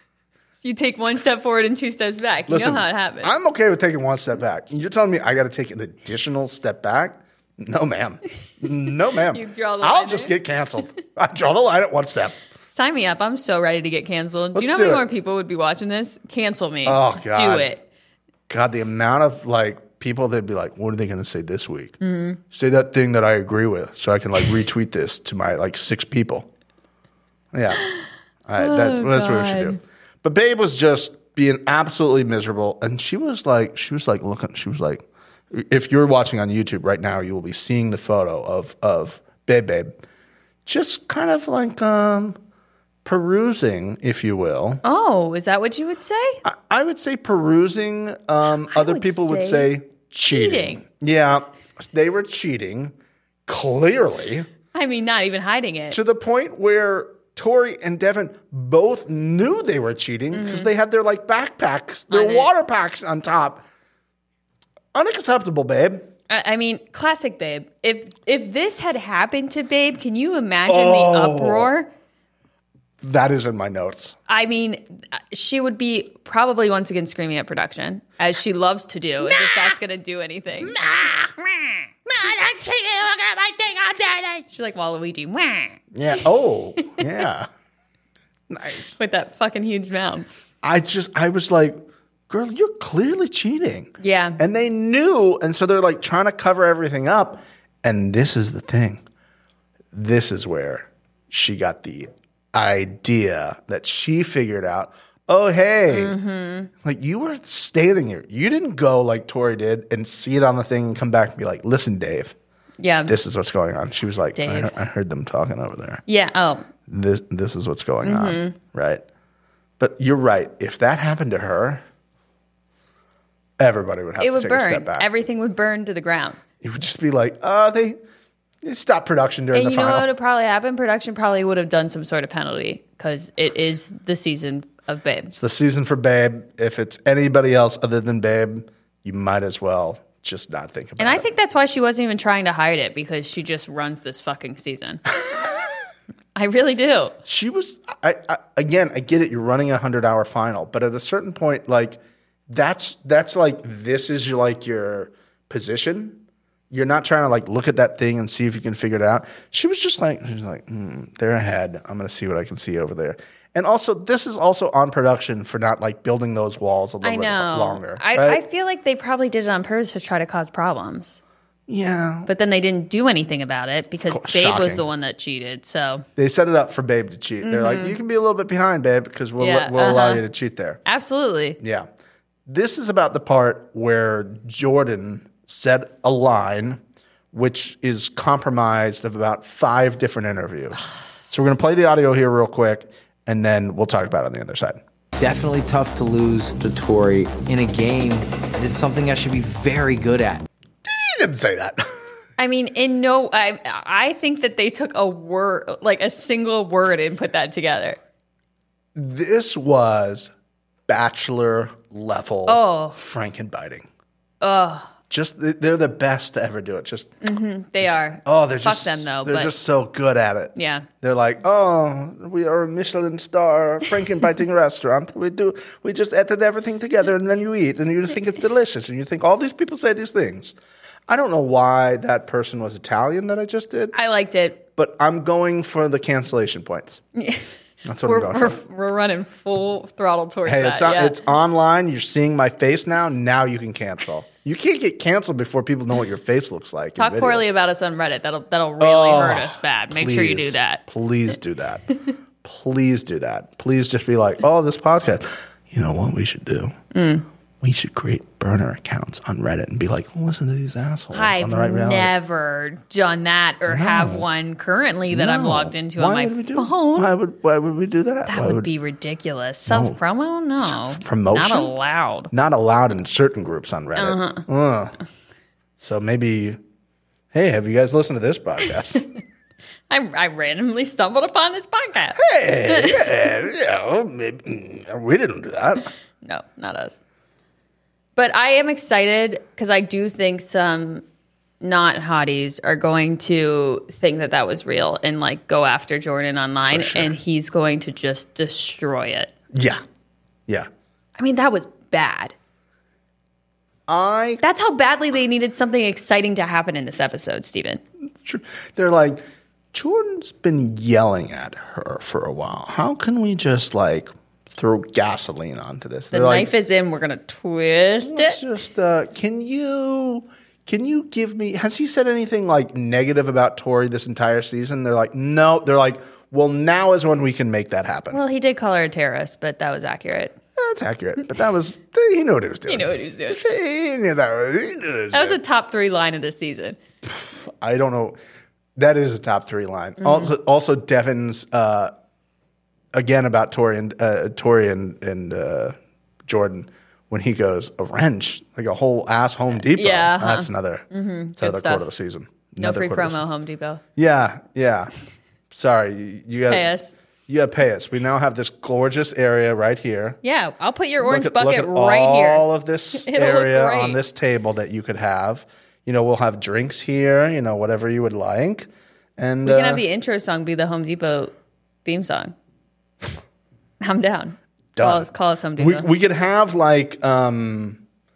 you take one step forward and two steps back you know how it happens I'm okay with taking one step back. You're telling me I got to take an additional step back? No, ma'am. No, ma'am. You draw the I'll line just there. get canceled. I draw the line at one step. Sign me up. I'm so ready to get canceled. do Let's you know how do many it. more people would be watching this? Cancel me. Oh, God. Do it. God, the amount of like people that'd be like, "What are they going to say this week? Mm-hmm. Say that thing that I agree with, so I can like retweet this to my like six people." Yeah, All right, that's, Oh, that's what we should God. do. But Babe was just being absolutely miserable, and she was like, she was like looking, she was like, if you're watching on YouTube right now, you will be seeing the photo of of Babe Babe, just kind of like um perusing, if you will. Oh, is that what you would say? I- I would say perusing. Um, other would people would say say cheating. cheating. Yeah, they were cheating clearly I mean, not even hiding it. to the point where Tori and Devin both knew they were cheating because they had their like backpacks, their Mm-hmm. On it. water packs on top. Unacceptable, babe. I, I mean, classic Babe. If if this had happened to Babe, can you imagine the Oh. uproar? That is in my notes. I mean, uh, she would be probably once again screaming at production, as she loves to do, as if that's going to do anything. She's like Waluigi wah, Yeah. Oh, yeah. Nice. with that fucking huge mouth. I just I was like, girl, you're clearly cheating. Yeah. And they knew, and so they're like trying to cover everything up. And this is the thing. This is where she got the idea that she figured out. Oh hey, Mm-hmm. like you were standing here. You didn't go like Tori did and see it on the thing and come back and be like, "Listen, Dave, Yeah. this is what's going on." She was like, I, Dave. he- "I heard them talking over there." yeah. Oh, this this is what's going on, Mm-hmm. right? But you're right. If that happened to her, everybody would have it to would take a burn. step back. Everything would burn to the ground. it would just be like, oh, they, they stopped production during And the you know what final. would have probably happened? Production probably would have done some sort of penalty because it is the season of babes. It's the season for Babe. If it's anybody else other than Babe, you might as well just not think about And I it. think that's why she wasn't even trying to hide it because she just runs this fucking season. I really do. she was I, I again i get it you're running a hundred hour final but at a certain point like that's that's like this is your like your position you're not trying to like look at that thing and see if you can figure it out she was just like she's like hmm, they're ahead i'm gonna see what i can see over there and also this is also on production for not like building those walls a little I bit know. longer I, right? I feel like they probably did it on purpose to try to cause problems, yeah but then they didn't do anything about it because Babe was shocking. the one that cheated. So they set it up for babe to cheat they're like you can be a little bit behind babe because we'll, Mm-hmm. Yeah, we'll allow uh-huh. you to cheat there absolutely, Yeah. This is about the part where Jordan set a line which is compromised of about five different interviews. so we're going to play the audio here real quick and then we'll talk about it on the other side. Definitely tough to lose to Tori in a game that is something I should be very good at. He didn't say that. I mean, in no, I I think that they took a word, like a single word, and put that together. this was bachelor level frankenbiting. Oh. Just they- they're the best to ever do it. Just They are. oh, they're Fuck just them, though, They're but- just so good at it. Yeah. They're like, oh, we are a Michelin star Frankenbiting restaurant. We do, we just edited everything together, and then you eat, and you think it's delicious, and you think all these people say these things. I don't know why that person was Italian that I just did, I liked it. but I'm going for the cancellation points. That's what We're, I'm going we're, for. we're running full throttle towards Hey, that. it's on, yeah. it's online. You're seeing my face now. Now you can cancel. You can't get canceled before people know what your face looks like. in Talk videos. poorly about us on Reddit. That'll that'll really hurt us bad. Make sure you do Oh, Please, that. Please do that. please do that. Please just be like, oh, this podcast. You know what we should do? Hmm. We should create burner accounts on Reddit and be like, listen to these assholes on I've the right reality. never done that or have one currently that I'm No. logged into why on my would we do, phone. Why would why would we do that? that Why would, be ridiculous. Self promo? No. Not Self-promotion? allowed. not allowed in certain groups on Reddit. Uh-huh. Ugh. So maybe, hey, have you guys listened to this podcast? I, I randomly stumbled upon this podcast. hey, yeah, yeah, well, maybe, mm, we didn't do that. No, not us. But I am excited because I do think some not hotties are going to think that that was real and like go after Jordan online sure. and he's going to just destroy it. Yeah, yeah. I mean, that was bad. I That's how badly they needed something exciting to happen in this episode, Steven. Sure. They're like, Jordan's been yelling at her for a while. How can we just like throw gasoline onto this? The They're like, knife is in. We're going to twist let's it. just uh, can you can you give me? Has he said anything like negative about Tori this entire season? They're like, no. They're like, well, now is when we can make that happen. Well, he did call her a terrorist, but that was accurate. That's accurate, but that was he knew what he was doing. You know what he was doing. He knew that. He knew what he was That was doing. a top three line of the season. I don't know. That is a top three line. Mm-hmm. Also, also Devin's uh, again about Tori and uh, Tori and, and uh, Jordan when he goes a wrench like a whole ass Home Depot. Yeah, uh-huh. that's another that's another stuff. quarter of the season. No Another free quarter of the promo, Home Depot. season. Yeah, yeah. Sorry, you, you got Pay us. You got to pay us. We now have this gorgeous area right here. Yeah, I'll put your orange Look at- bucket look at right all here. of this It'll look area great. on this table that you could have. You know, we'll have drinks here. You know, whatever you would like. And We can uh, have the intro song be the Home Depot theme song. I'm down. Call Done. us, call us Home we, Depot. we could have like um,